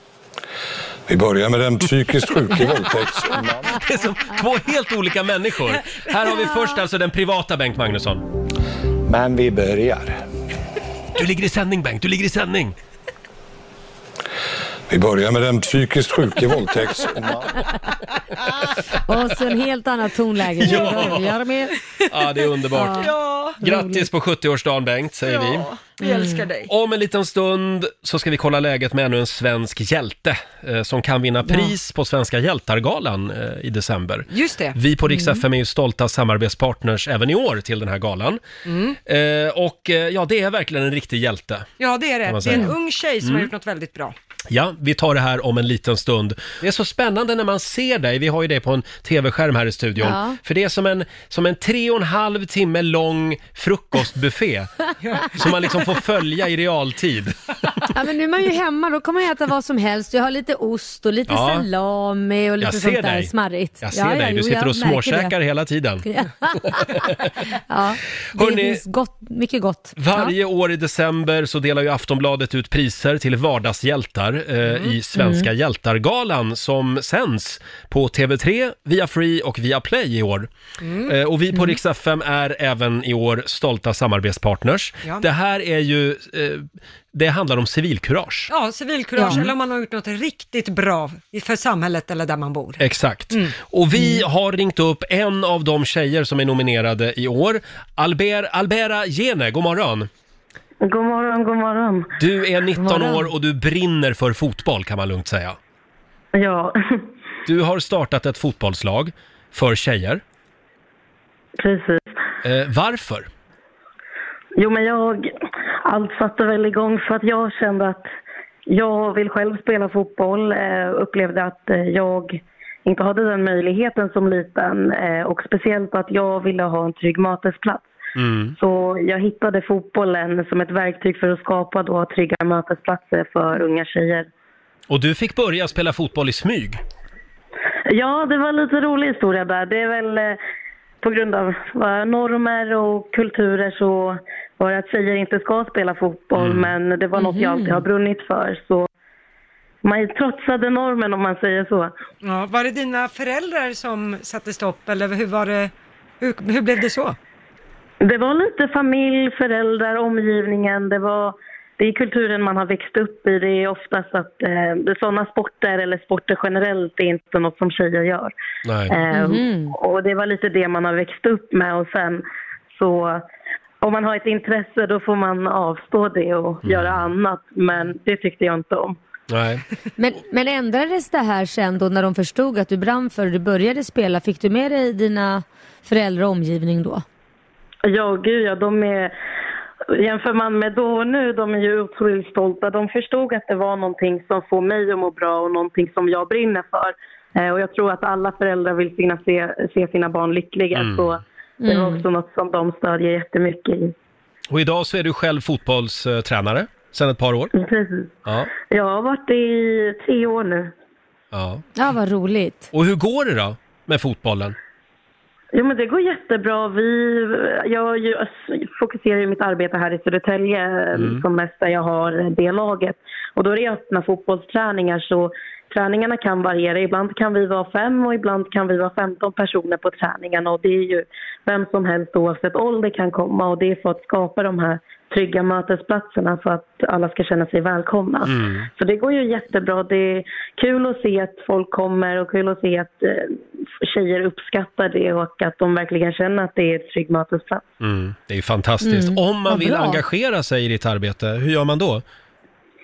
Vi börjar med den psykiskt sjuke våldtäkts... Det är som två helt olika människor. Här har vi först alltså den privata Bengt Magnusson. Men vi börjar. Du ligger i sändning Bengt, du ligger i sändning. Vi börjar med den psykiskt sjuke våldtäkts... Och så en helt annat tonläge. Ja. Vi börjar med... Ja, det är underbart. Ja. Grattis på 70-årsdagen Bengt, säger vi. Vi älskar dig. Om en liten stund så ska vi kolla läget med ännu en svensk hjälte eh, som kan vinna Ja. pris på Svenska hjältargalan eh, i december. Just det. Vi på Rix Mm. FM är ju stolta samarbetspartners även i år till den här galan. Mm. Eh, och eh, ja, det är verkligen en riktig hjälte. Ja, det är Kan man det. Det är en säga. ung tjej som Mm. har gjort något väldigt bra. Ja, vi tar det här om en liten stund. Det är så spännande när man ser dig, vi har ju det på en tv-skärm här i studion. Ja. För det är som en, som en tre och en halv timme lång frukostbuffé som man liksom får följa i realtid. Ja, men nu är man ju hemma, då kommer jag äta vad som helst. Jag har lite ost och lite Ja. salami och lite Jag sånt ser där dig. smarrigt. Jag ser Ja, ja, dig, du jo, sitter jag och märker småkäkar det. hela tiden. Ja, ja. det Hörrni, finns gott, mycket gott. Varje år i december så delar ju Aftonbladet ut priser till vardagshjältar eh, i Svenska Mm. hjältargalan som sänds på TV3, via Free och via Play i år. Eh, och vi på Rix FM är även i år stolta samarbetspartners. Ja. Det här är ju, eh, det handlar om civilkurage. Ja, civilkurage, Ja. eller om man har gjort något riktigt bra i- för samhället eller där man bor. Eh. Exakt. Och vi har ringt upp en av de tjejer som är nominerade i år. Albert, Albera Jene, god morgon. God morgon, god morgon. Du är 19 morgon. år och du brinner för fotboll kan man lugnt säga. Ja, Du har startat ett fotbollslag för tjejer. precis. Eh, varför? Jo, men jag... Allt satte väl igång för att jag kände att jag vill själv spela fotboll. Eh, upplevde att eh, jag inte hade den möjligheten som liten eh, och speciellt att jag ville ha en trygg mötesplats. Så jag hittade fotbollen som ett verktyg för att skapa då trygga mötesplatser för unga tjejer. Och du fick börja spela fotboll i smyg. Ja, det var lite rolig historia där. Det är väl eh, på grund av eh, normer och kulturer så var det att tjejer inte ska spela fotboll, men det var något jag alltid har brunnit för. Så man trotsade normen om man säger så. Ja, var det dina föräldrar som satte stopp eller hur var det? Hur, hur blev det så? Det var lite familj, föräldrar, omgivningen. Det, var, det är kulturen man har växt upp i. Det är oftast att eh, det är sådana sporter, eller sporter generellt, det är inte något som tjejer gör. Nej. Eh, Och det var lite det man har växt upp med och sen så om man har ett intresse då får man avstå det och göra annat men det tyckte jag inte om. Nej. Men, men ändrades det här sen då när de förstod att du brann för det, du började spela? Fick du med dig dina föräldrar och omgivning då? Ja, gud ja, de är... Jämför man med då och nu, de är ju otroligt stolta. De förstod att det var någonting som får mig att må bra och någonting som jag brinner för. Eh, Och jag tror att alla föräldrar vill finna, se, se sina barn lyckliga. Mm. Så det var Mm. också något som de stödjer jättemycket i. Och idag så är du själv fotbollstränare sedan ett par år. Mm. Precis. Ja. Jag har varit i tre år nu. ja. Ja, vad roligt. Och hur går det då med fotbollen? Jo men det går jättebra. Vi, jag, ju- fokuserar ju mitt arbete här i Södertälje Mm. som mest där jag har det laget. Och då är det öppna fotbollsträningar så träningarna kan variera. Ibland kan vi vara fem och ibland kan vi vara 15 personer på träningarna och det är ju vem som helst oavsett ålder kan komma och det är för att skapa de här trygga mötesplatserna för att alla ska känna sig välkomna. Så det går ju jättebra. Det är kul att se att folk kommer och kul att se att eh, tjejer uppskattar det och att de verkligen känner att det är ett trygg mötesplats. Mm. Det är ju fantastiskt. Mm, Om man vad vill bra. engagera sig i ditt arbete, hur gör man då?